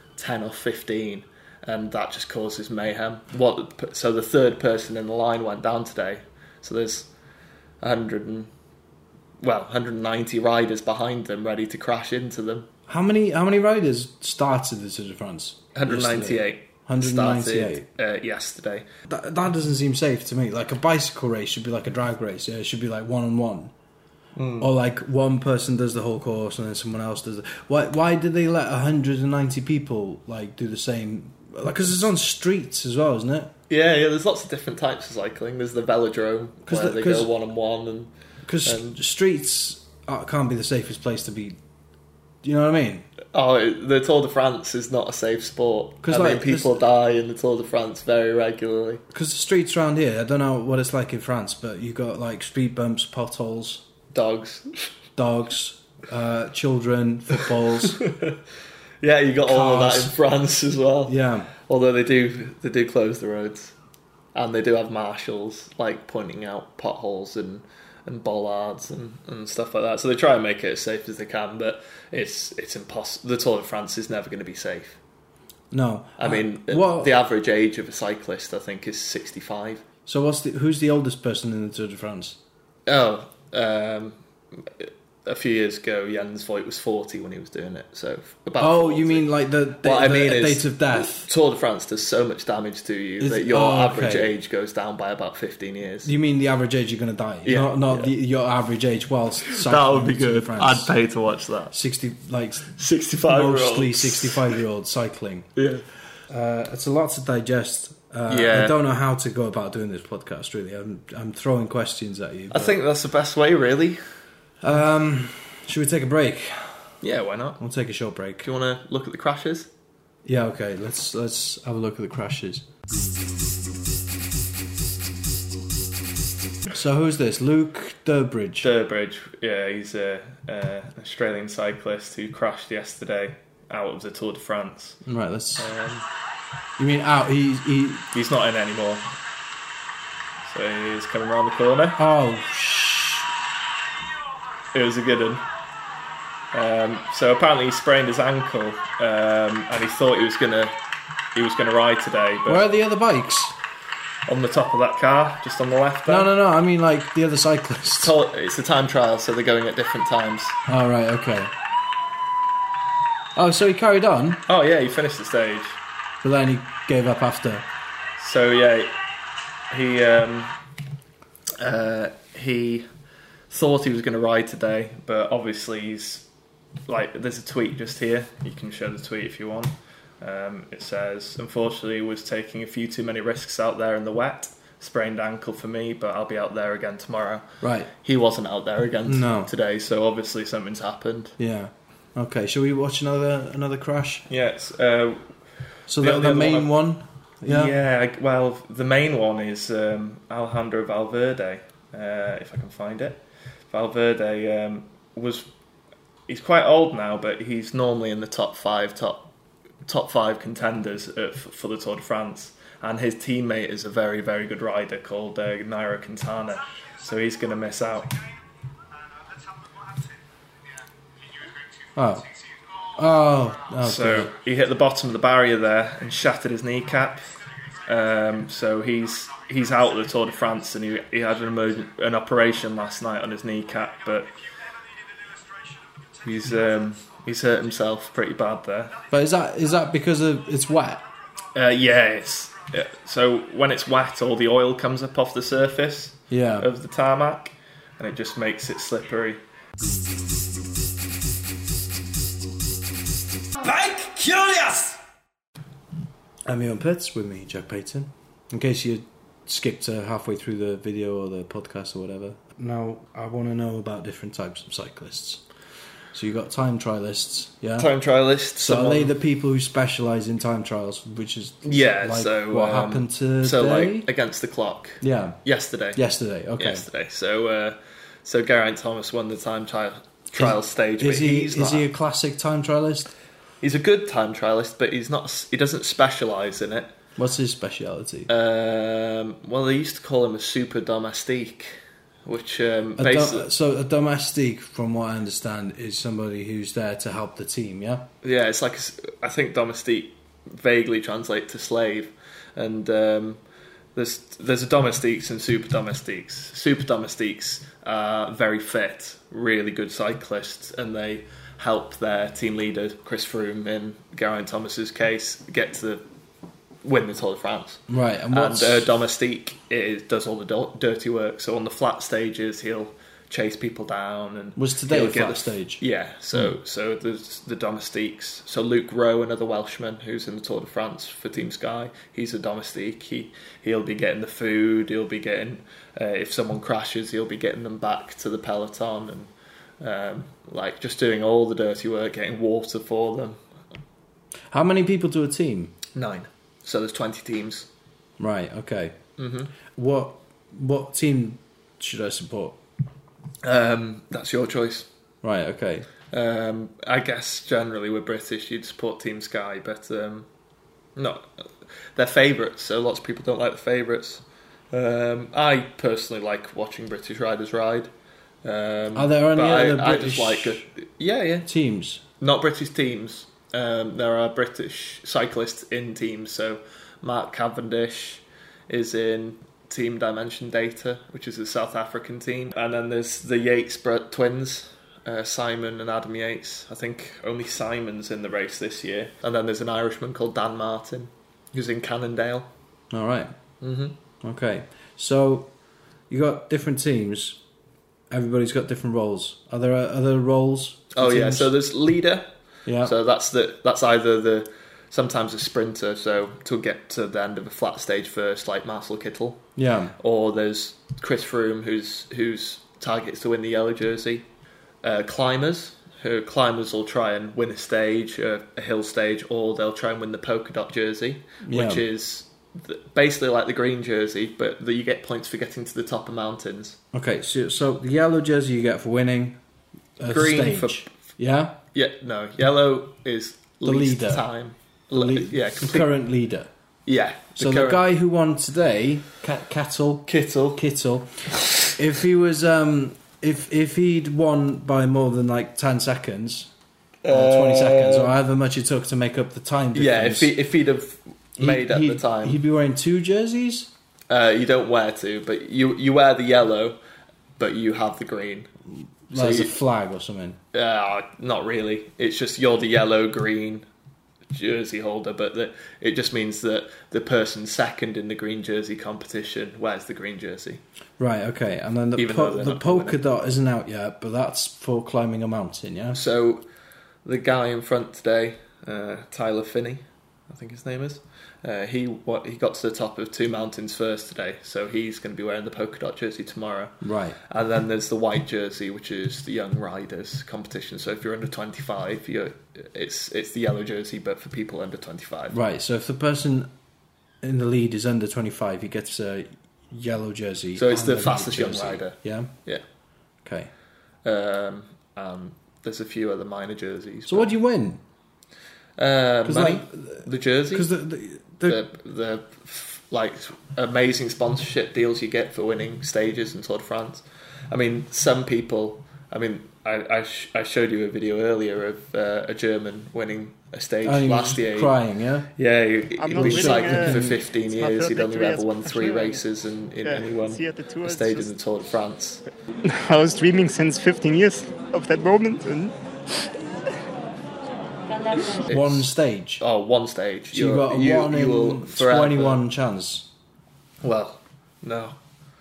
ten or fifteen. And that just causes mayhem. What? So the third person in the line went down today. So there's 100 and well 190 riders behind them ready to crash into them How many how many riders started the Tour de France? yesterday? 198. 198 started, uh, yesterday That, that doesn't seem safe to me. Like a bicycle race should be like a drag race. Yeah, it should be like one on one, or like one person does the whole course and then someone else does. The... Why? Why did they let hundred and ninety people like do the same? Like, because it's on streets as well, isn't it? yeah yeah there's lots of different types of cycling there's the velodrome 'Cause where the- they 'cause- go one on one and Because Um, streets are, can't be the safest place to be. Do you know what I mean? oh it- the tour de france is not a safe sport 'Cause, i like, mean people die in the tour de france very regularly Because the streets around here, I don't know what it's like in France, but you've got like speed bumps, potholes, dogs dogs, uh, children, footballs. yeah you got all of that Cars. in france as well yeah. although they do they do close the roads and they do have marshals like pointing out potholes and and bollards and, and stuff like that so they try and make it as safe as they can but it's it's impossible the tour de france is never going to be safe No. i mean Uh, well, the average age of a cyclist i think is 65 Uh, Oh, So what's the who's the oldest person in the Tour de France? oh um a few years ago, Jens Voigt was 40 when he was doing it. So about Oh, 40. you mean like the, the, What I the mean is- date of death? Tour de France does so much damage to you Is- that your oh, average okay. age goes down by about 15 years. You mean the average age you're going to die? Yeah, not not yeah. The, your average age whilst that would cycling be to good. France. I'd pay to watch that. 60 like 65 mostly 65 year old cycling. Yeah. Uh, it's a lot to digest. Uh, Yeah. I don't know how to go about doing this podcast. Really, I'm I'm throwing questions at you. I but- think that's the best way, really. Um, should we take a break? Yeah, why not? We'll take a short break. Do you want to look at the crashes? Yeah. Okay. Let's let's have a look at the crashes. So who's this? Luke Durbridge. Durbridge, yeah, he's a uh, Australian cyclist who crashed yesterday out of the Tour de France. right. Let's. Um, You mean out? He he. he's not in anymore, so he's coming around the corner. Oh. Sh- It was a good one. Um, so apparently he sprained his ankle, um, and he thought he was gonna he was gonna ride today, but Where are the other bikes? on the top of that car, just on the left. There, No, no, no. I mean like the other cyclists. It's all- It's a time trial, so they're going at different times. All right. Okay. Oh, so he carried on, Oh yeah, he finished the stage. but then he gave up after. So yeah, he um, uh, he thought he was going to ride today, but obviously he's like there's a tweet just here. You can show the tweet if you want. Um, it says, "Unfortunately, was taking a few too many risks out there in the wet. Sprained ankle for me, but I'll be out there again tomorrow." Right. He wasn't out there again t- No. today, so obviously something's happened. Yeah. Okay. Shall we watch another another crash? Yeah, it's, uh, So the, The- the the, other main one. Yeah. Yeah. I- well, the main one is um, Alejandro Valverde, uh, if I can find it. Valverde um, was he's quite old now, but he's normally in the top five, top top five contenders uh, f- for the Tour de France. And his teammate is a very, very good rider called uh, Nairo Quintana, so he's going to miss out. Oh. Oh. oh so God. he hit the bottom of the barrier there and shattered his kneecap. Um, so he's he's out of the Tour de France and he, he had an, emerg- an operation last night on his kneecap, but he's um, he's hurt himself pretty bad there. But is that is that because of it's wet? Uh, yeah, it's, yeah, so when it's wet, all the oil comes up off the surface Yeah. of the tarmac, and it just makes it slippery. Bike Curious! I'm Ian Pitts with me, Jack Payton. In case you skipped uh, halfway through the video or the podcast or whatever. Now I want to know about different types of cyclists. So you got time trialists, yeah. Time trialist. so are they the people who specialise in time trials, which is yeah. like so what um, happened today? So like against the clock yeah, yesterday. yesterday. Okay, yesterday. So, uh, so Geraint Thomas won the time trial trial stage. is but he he's is not, he a classic time trialist? He's a good time trialist, but he's not. s- He doesn't specialise in it. What's his speciality? Um, well, they used to call him a super domestique, which um, A dom- basically, so a domestique, from what I understand, is somebody who's there to help the team. Yeah. yeah, it's like a s- I think domestique vaguely translate to slave, and um, there's there's domestiques and super domestiques. Super domestiques are very fit, really good cyclists, and they help their team leader Chris Froome in Geraint Thomas's case get to the, win the Tour de France. Right. And And what's uh, domestique is, does all the do- dirty work. So on the flat stages, he'll chase people down and was today he'll a get flat the- stage? Hmm. yeah, so so there's the domestiques. So Luke Rowe, another Welshman who's in the Tour de France for Team Sky, he's a domestique. He he'll be getting the food. He'll be getting uh, if someone crashes, he'll be getting them back to the peloton and um, like just doing all the dirty work, getting water for them. How many people do a team? Nine. So there's twenty teams. Right. Okay. Mm-hmm. What what team should I support? Um, that's your choice. Right. Okay. Um, I guess generally we're British, you'd support Team Sky, but um, not they're favourites. So lots of people don't like the favourites. Um, I personally like watching British riders ride. Um, Are there any but I, other I just British- like good, yeah, yeah, Teams. not British teams. Um, there are British cyclists in teams. So Mark Cavendish is in Team Dimension Data, which is a South African team, and then there's the Yates Brett twins. uh, Simon and Adam Yates. I think only Simon's in the race this year. And then there's an Irishman called Dan Martin who's in Cannondale. All Mm-hmm. Okay. So you got different teams. Everybody's got different roles. Are there are there roles? for Oh yeah, teams? so there's leader. yeah. So that's the that's either the sometimes a sprinter, so to get to the end of a flat stage first, like Marcel Kittel, yeah. or there's Chris Froome, who's whose target is to win the yellow jersey. Uh, climbers, who climbers will try and win a stage, a, a hill stage, or they'll try and win the polka dot jersey, which Yeah. is th- basically like the green jersey, but that you get points for getting to the top of mountains. Okay. So, so the yellow jersey you get for winning. a Green for- stage. yeah. Yeah, no, yellow is The least leader. time. Le- Le- yeah, complete, current leader. yeah. So the, current- guy who won today, Cat Cattle, Kittle. Kittle, if he was um if if he'd won by more than like ten seconds or twenty seconds or however much it took to make up the time difference. Uh, Yeah, if he if he'd have made at he- the time, He'd be wearing two jerseys. uh, you don't wear to, but you you wear the yellow, but you have the green. So Like as a you- flag or something. Uh, not really. It's just you're the yellow green jersey holder, but the, it just means that the person second in the green jersey competition wears the green jersey. Right, okay. And then the, Even po- though they're the not polka winning. dot isn't out yet, but that's for climbing a mountain, yeah? So the guy in front today, uh, Tyler Finney, I think his name is. Uh, he what he got to the top of two mountains first today, so he's going to be wearing the polka dot jersey tomorrow. Right. And then there's the white jersey, which is the young riders competition. So if you're under 25, you're, it's it's the yellow jersey, but for people under 25. Right, so if the person in the lead is under 25, he gets a yellow jersey. So it's and the a white fastest young jersey. rider. Yeah? Yeah. Okay. Um, um, there's a few other minor jerseys. So what do you win? uh, 'Cause money, like- the jersey, Because the, the, the, the the f- like amazing sponsorship deals you get for winning stages in Tour de France. I mean, some people. I mean, I I, sh- I showed you a video earlier of uh, a German winning a stage oh, he was last year. crying, yeah? Yeah, he, I'm he'd not been winning, cycling uh, for 15 it's my years. He'd third only victory ever as won three professional. races, and, and Yeah, only won see at the tour, a it's stage in just- the Tour de France. I was dreaming since 15 years of that moment, and It's- One stage. So oh, one stage. you You're- got a you- 1 you will in forever- 21 chance. Well, no.